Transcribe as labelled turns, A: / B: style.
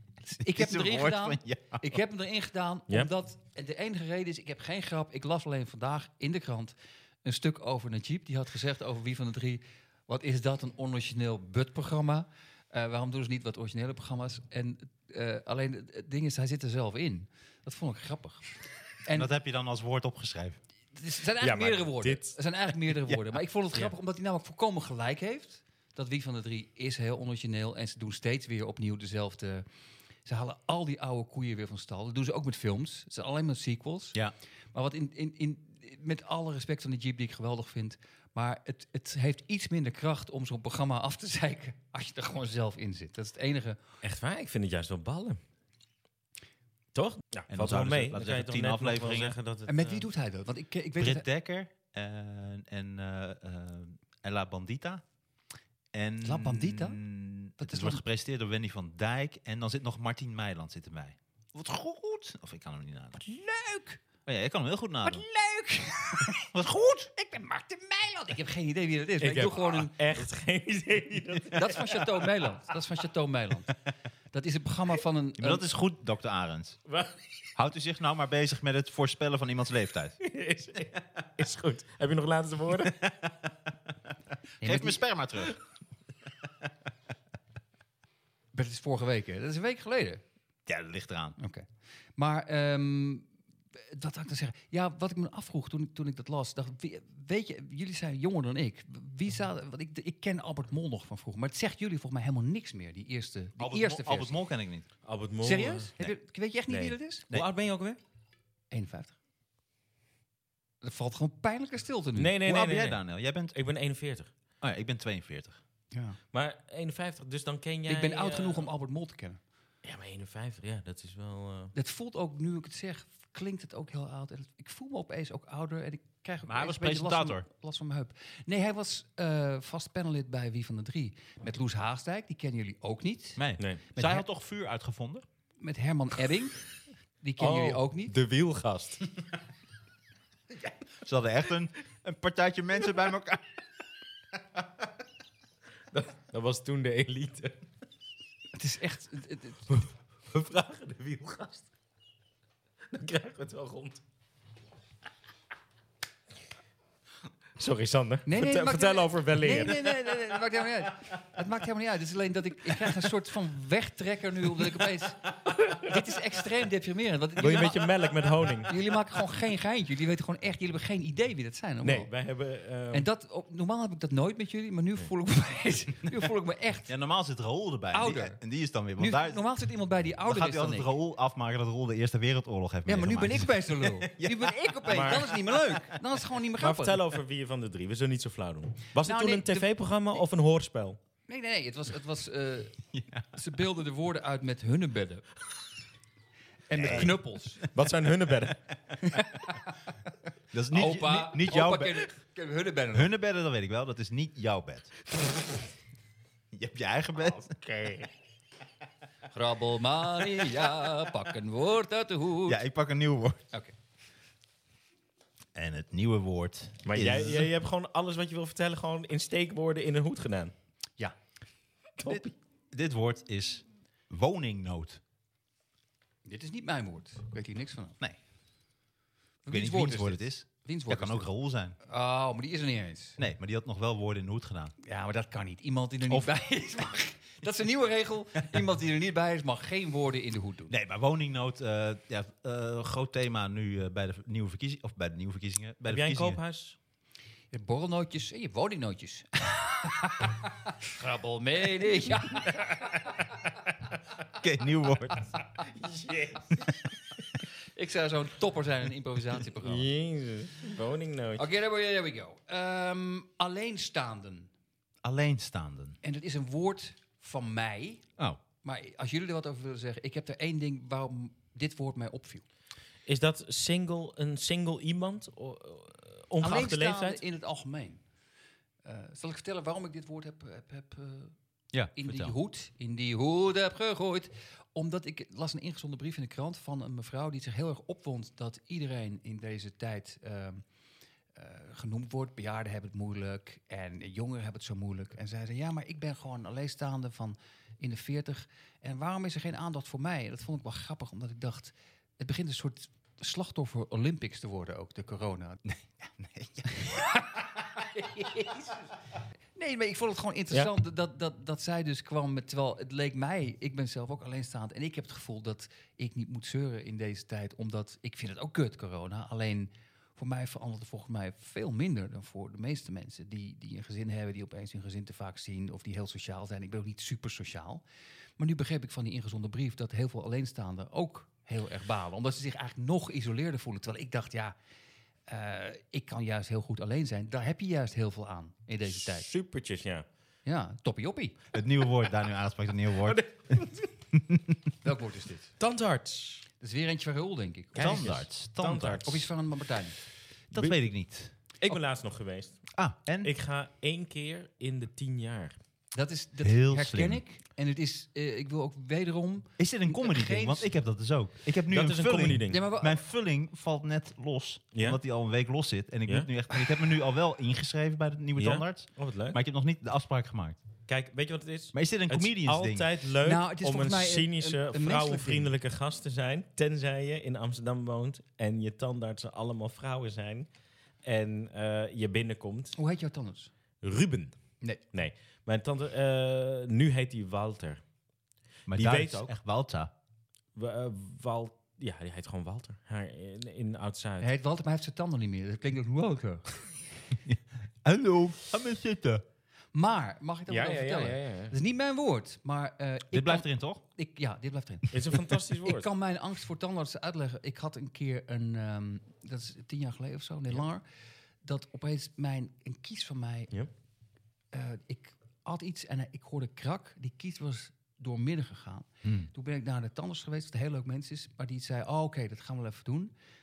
A: ik
B: Dit
A: heb
B: is
A: hem
B: een
A: erin
B: woord
A: gedaan.
B: van jou.
A: Ik heb hem erin gedaan
C: Ja.
A: omdat de enige reden is, ik heb geen grap. Ik las alleen vandaag in de krant een stuk over Najib. Die had gezegd over wie van de drie, wat is dat, een onorigineel butprogramma. Eh waarom doen ze niet wat originele programma's? En eh, alleen het- het ding is, hij zit er zelf in. Dat vond ik grappig. En
B: dat heb je dan als woord opgeschreven.
A: het is- het zijn
C: Ja,
A: eigenlijk
C: maar
A: meerdere woorden.
C: dit-
A: Er zijn eigenlijk meerdere woorden. Maar ik vond het grappig omdat hij namelijk volkomen gelijk heeft. Dat wie van de drie is heel onorigineel. En ze doen steeds weer opnieuw dezelfde. Ze halen al die oude koeien weer van stal. Dat doen ze ook met films. Het zijn alleen maar sequels.
B: Ja.
A: Maar wat in, in, in, met alle respect van de Jeep die ik geweldig vind. Maar het, het heeft iets minder kracht om zo'n programma af te zeiken. Als je er gewoon zelf in zit. Dat is het enige.
C: Echt waar? Ik vind het juist wel ballen. Toch? Ja,
B: dan
C: valt wel
B: zouden ze,
C: mee.
B: laten we
C: Dan kan je
B: zeggen,
C: toch
B: tien
C: net nog wel
B: afleveringen.
C: zeggen dat het,
A: En met
C: eh,
A: wie doet hij dat? Want ik, ik weet
B: Britt
A: het-
B: Dekker en, en eh, eh, Ella Bandita. En,
A: La Bandita?
B: Dat
A: is
B: is wordt
A: dan-
B: gepresenteerd door Wendy van Dijk. En dan zit nog Martien Meiland zit erbij. Wat goed. Of ik kan hem niet nadenken.
A: Leuk!
B: Maar ja, ik kan hem heel goed
A: Wat
B: nadenken.
A: leuk!
B: Wat goed.
A: Ik ben Marten Meiland. Ik heb geen idee wie dat is.
C: Ik,
A: Maar ik,
C: heb ah,
A: doe gewoon een.
C: echt geen idee. wie dat-
A: Dat is van Chateau Meiland. Dat is van Chateau Meiland. Dat is een programma van een.
B: Ja, maar dat is goed, dokter Arends.
C: Waar-
B: Houdt u zich nou maar bezig met het voorspellen van iemands leeftijd.
C: is, is goed. Heb je nog laatste woorden?
A: Nee, maar
B: Geef
A: die-
B: me sperma terug.
A: maar dat is vorige week. Hè? Dat is een week geleden.
B: Ja, dat ligt eraan.
A: Oké. Maar ehm wat had ik te zeggen? Ja, wat ik me afvroeg toen, ik- toen ik dat las, dacht, ik, wie- weet je, jullie zijn jonger dan ik. Wie zaten, want ik, ik ken Albert Mol nog van vroeger, maar het zegt jullie volgens mij helemaal niks meer, die eerste, die
B: Albert,
A: eerste
B: Mol, Albert
A: versie.
B: Mol ken ik niet.
C: Albert eh, Mol.
A: Serieus? Heb je, weet je echt niet
C: Nee.
A: wie dat is?
B: Nee.
C: oud ben je ook weer?
A: 51. Er valt gewoon pijnlijke stilte nu.
C: Nee, nee, nee.
B: Hm. Hoe oud ben
C: nee,
B: jij,
C: nee.
B: Daniel? Jij bent...
C: Ik ben 41.
B: Oh ja, ik ben 42.
A: Ja.
C: Maar 51, dus dan ken jij...
A: ik ben oud
C: eh,
A: genoeg om Albert Mol te kennen.
C: Ja, maar 51, ja, dat is wel... eh,
A: Dat voelt ook, nu ik het zeg, klinkt het ook heel oud. En het- ik voel me opeens ook ouder en ik krijg ook
B: Maar hij
A: opeens
B: was
A: een beetje last van-
B: presentator.
A: Last van mijn heup. Nee, hij was eh, vast panelid bij Wie van de Drie. Met Loes Haasdijk, die kennen jullie ook niet.
B: Nee.
C: Nee.
B: Zij
A: Her-
B: had toch vuur uitgevonden?
A: Met Herman Ebbing, die kennen jullie ook niet.
C: Oh, De wielgast.
B: Ze hadden echt een, een partijtje mensen bij elkaar.
C: dat, dat was toen de elite.
A: Het is echt... het- het- het-
C: We vragen de wielgast. Dan krijgen we het wel rond. Sorry, Sander.
A: Nee, nee,
C: vertel
A: maakt
C: vertel
A: niet-
C: over welleren.
A: Nee, nee, nee, nee, nee, dat maakt helemaal niet uit. Het maakt helemaal niet uit. Het is alleen dat ik, ik krijg een soort van wegtrekker nu, omdat ik opeens... dit is extreem deprimerend. Want
C: Wil je
A: jullie,
C: een beetje melk met honing?
A: ma- jullie maken gewoon geen geintje. Jullie weten gewoon echt, jullie hebben geen idee wie dat zijn. allemaal.
C: Nee, wij hebben... eh,
A: En dat, op- normaal heb ik dat nooit met jullie, maar nu voel ik me, opeens- nu voel ik me echt...
B: Ja, normaal zit Raoul erbij. En die-
A: Ouder.
B: En die is dan weer. Want
A: Nu,
B: daar,
A: normaal zit iemand bij die
B: dan
A: ouder
B: gaat
A: is
B: hij
A: dan
B: altijd
A: ik.
B: Raoul afmaken dat Raoul de Eerste Wereldoorlog heeft
A: Ja, maar nu ben ik
B: meegemaakt.
A: bij zo'n lul. Nu ben ik opeens.
C: Maar-
A: Dan is het niet meer leuk. Dan is het gewoon niet meer
C: maar
A: grappig.
C: vertel over wie je van de drie. We zullen niet zo flauw doen. Was het
A: Nou,
C: toen
A: nee, de-
C: een tv-programma of een hoorspel?
A: Nee, nee, nee. Het was, het was, eh, Ze beelden de woorden uit met hunnebedden. En met knuppels.
C: Wat zijn hun bedden?
B: Dat is niet,
A: opa,
B: niet, niet
A: opa
B: jouw bed.
A: ken, ken hunnebedden. nog.
B: Hunne bedden, dat weet ik wel. Dat is niet jouw bed. je hebt je eigen bed.
A: Nou, Grabbelmania, pak een woord uit de hoed.
B: Ja, ik pak een nieuw woord.
A: Oké.
B: En het nieuwe woord
C: Maar
B: is...
C: jij, jij, jij hebt gewoon alles wat je wil vertellen... gewoon in steekwoorden in een hoed gedaan.
B: Ja.
C: Top.
B: Dit, dit woord is woningnood.
A: Dit is niet mijn woord. Ik weet hier niks van.
B: Nee. Ik weet
A: Wiens
B: niet
A: woord
B: wiens
A: is
B: woord
A: dit?
B: het is.
A: Wiens
B: Dat
A: woord
B: kan
A: is
B: ook
A: dit?
B: Raoul zijn.
A: Oh, maar die is er niet eens.
B: Nee, maar die had nog wel woorden in de hoed gedaan.
A: Ja, maar dat kan niet. Iemand die er niet
B: Of-
A: bij is mag... Dat is een nieuwe regel. Iemand die er niet bij is mag geen woorden in de hoed doen.
B: Nee, maar woningnood, eh, ja, eh, groot thema nu eh, bij de v- nieuwe verkiezingen. Of bij de nieuwe verkiezingen. Bij de
C: Heb jij een
B: verkiezingen.
C: koophuis?
A: Je hebt borrelnootjes en je hebt woningnootjes. Grabbel mee, ja.
B: Oké, nieuw woord.
A: Ik zou zo'n topper zijn in een improvisatieprogramma.
C: Jezus, woningnood.
A: Oké, there, we- there we go. Ehm, alleenstaanden.
B: Alleenstaanden.
A: En dat is een woord van mij.
B: Oh,
A: Maar als jullie er wat over willen zeggen, ik heb er één ding waarom dit woord mij opviel.
C: Is dat single, een single iemand? O- o- Ongeacht de leeftijd?
A: in het algemeen. Eh, zal ik vertellen waarom ik dit woord heb, heb, heb eh,
B: ja,
A: in
B: vertel.
A: die hoed, in die hoed heb gegooid. Omdat ik las een ingezonden brief in de krant van een mevrouw die zich heel erg opwond dat iedereen in deze tijd ehm, eh, genoemd wordt. Bejaarden hebben het moeilijk en jongeren hebben het zo moeilijk. En zij zei, ja, maar ik ben gewoon alleenstaande van in de 40. En waarom is er geen aandacht voor mij? En dat vond ik wel grappig, omdat ik dacht, het begint een soort slachtoffer Olympics te worden ook, de corona. Nee, maar ik vond het gewoon interessant dat, dat, dat zij dus kwam met... Terwijl het leek mij, ik ben zelf ook alleenstaand... en ik heb het gevoel dat ik niet moet zeuren in deze tijd... omdat ik vind het ook kut, corona. Alleen voor mij verandert het volgens mij veel minder dan voor de meeste mensen... die, die een gezin hebben, die opeens hun gezin te vaak zien... of die heel sociaal zijn. Ik ben ook niet super sociaal. Maar nu begreep ik van die ingezonde brief... dat heel veel alleenstaanden ook heel erg balen. Omdat ze zich eigenlijk nog isoleerder voelen. Terwijl ik dacht, ja... eh, ik kan juist heel goed alleen zijn. Daar heb je juist heel veel aan in deze tijd.
C: Supertjes, ja.
A: Ja, toppie-oppie.
B: Het nieuwe woord, daar nu aanspreekt, het nieuwe
C: Oh,
B: woord.
A: Welk woord is dit?
C: Tandarts.
A: Dat is weer eentje van Rul, denk ik. Of
C: Kijk eens.
B: Tandarts.
C: Tandarts.
B: Tandarts.
A: Of iets van een Martijn.
B: Dat weet ik niet.
C: Ik ben laatst nog geweest.
B: Ah, en?
C: Ik ga één keer in de tien jaar.
A: Dat, is, dat
B: Heel
A: herken
B: slim.
A: ik. En het is, eh, ik wil ook wederom...
B: Is dit een comedy
A: Geen-
B: ding? Want ik heb dat dus ook. Ik heb nu
C: dat
B: een
C: is een
B: vulling.
C: comedy ding.
A: Ja, maar wa-
B: Mijn vulling valt net los,
C: Ja?
B: omdat die al een week los zit. En ik,
C: Ja?
B: moet nu echt, ik heb me nu al wel ingeschreven bij de nieuwe
C: Ja?
B: tandarts.
C: Oh, wat leuk.
B: Maar ik heb nog niet de afspraak gemaakt.
C: Kijk, weet je wat het is?
B: Maar is dit een
C: Het is
B: comedians ding?
C: altijd leuk
A: Nou, het is
C: om een
A: volgens mij een-
C: cynische,
A: een- een menselijk
C: vrouwenvriendelijke gast te zijn. Tenzij je in Amsterdam woont en je tandartsen allemaal vrouwen zijn. En eh, je binnenkomt.
A: Hoe heet jouw tandarts?
C: Ruben.
A: Nee.
C: Nee. Mijn tante, eh, nu heet hij Walter.
B: Maar
C: Die
B: daar
C: weet
B: is
C: ook.
B: echt Walter.
C: W- eh, Wal ja, hij heet gewoon Walter. Haar in, in Oud-Zuid.
A: Hij heet Walter, maar hij heeft zijn tanden niet meer. Dat klinkt als Walter.
B: Hallo, ga maar zitten.
A: Maar, mag ik dat
C: ja,
A: wel
C: ja, ja,
A: vertellen?
C: ja, ja.
A: Dat is niet mijn woord, maar... eh, ik
B: Dit blijft
A: kan-
B: erin, toch?
A: Ik, ja, dit blijft erin.
C: Het is een fantastisch woord.
A: Ik kan mijn angst voor tandartsen uitleggen. Ik had een keer een, ehm, dat is tien jaar geleden of zo, nee langer, dat opeens mijn, een kies van mij,
C: Ja.
A: eh, ik had iets en eh, ik hoorde krak, die kies was doormidden gegaan. Toen ben ik naar de tandarts geweest, wat een heel leuk mens is, maar die zei, oh, oké, dat gaan we wel even doen.